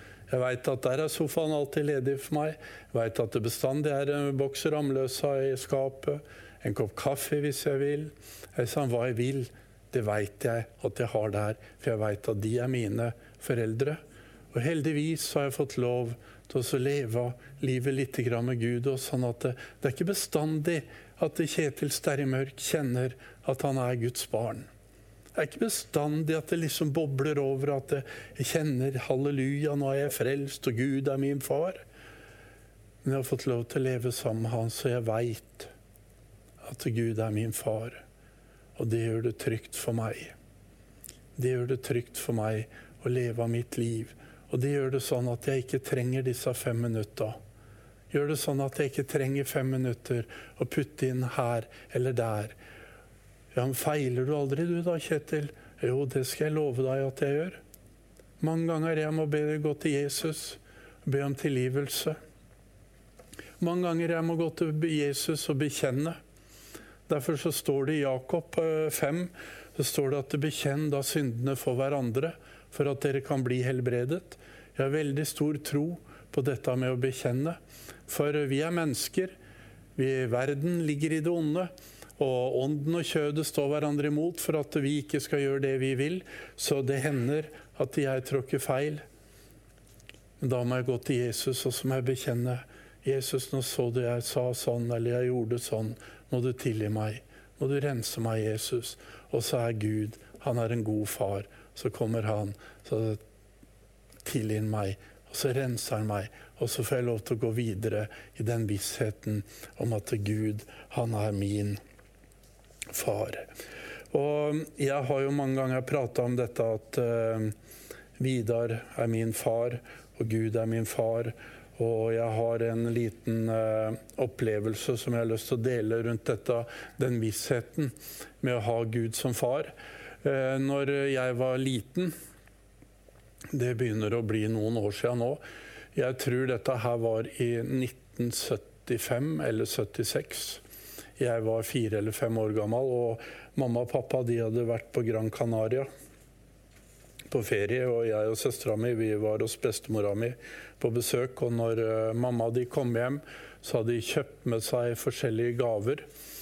Jeg veit at der er sofaen alltid ledig for meg. Jeg veit at det bestandig er en boks Ramløsa i skapet. En kopp kaffe hvis jeg vil. Jeg sa hva jeg vil. Det veit jeg at jeg har der, for jeg veit at de er mine foreldre. Og heldigvis har jeg fått lov til å leve livet litt med Gud. og sånn at det, det er ikke bestandig at Kjetil Sterrimørk kjenner at han er Guds barn. Det er ikke bestandig at det liksom bobler over, at jeg kjenner halleluja, nå er jeg frelst, og Gud er min far. Men jeg har fått lov til å leve sammen med Han, så jeg veit at Gud er min far. Og det gjør det trygt for meg. Det gjør det trygt for meg å leve av mitt liv. Og det gjør det sånn at jeg ikke trenger disse fem minutta. Gjør det sånn at jeg ikke trenger fem minutter å putte inn her eller der. Ja, men Feiler du aldri du da, Kjetil? Jo, det skal jeg love deg at jeg gjør. Mange ganger jeg må be deg gå til Jesus, be om tilgivelse. Mange ganger jeg må gå til Jesus og bekjenne. Derfor så står det i Jakob 5 eh, så står det at bekjenn da syndene for hverandre, for at dere kan bli helbredet. Jeg har veldig stor tro på dette med å bekjenne. For vi er mennesker. Vi, verden ligger i det onde. Og ånden og kjødet står hverandre imot for at vi ikke skal gjøre det vi vil. Så det hender at jeg tråkker feil. Men da må jeg gå til Jesus og så må jeg bekjenne. Jesus, nå så du jeg sa sånn, eller jeg gjorde sånn. Må du tilgi meg. Må du rense meg, Jesus. Og så er Gud, han er en god far. Så kommer han, så tilgir meg. Og så renser han meg, og så får jeg lov til å gå videre i den vissheten om at Gud, han er min far. Og jeg har jo mange ganger prata om dette at uh, Vidar er min far, og Gud er min far. Og jeg har en liten uh, opplevelse som jeg har lyst til å dele rundt dette, den vissheten med å ha Gud som far. Uh, når jeg var liten, det begynner å bli noen år siden nå, jeg tror dette her var i 1975 eller 76. Jeg var fire eller fem år gammel, og mamma og pappa de hadde vært på Gran Canaria på ferie. Og jeg og søstera mi vi var hos bestemora mi på besøk. Og når mamma mamma de kom hjem, så hadde de kjøpt med seg forskjellige gaver.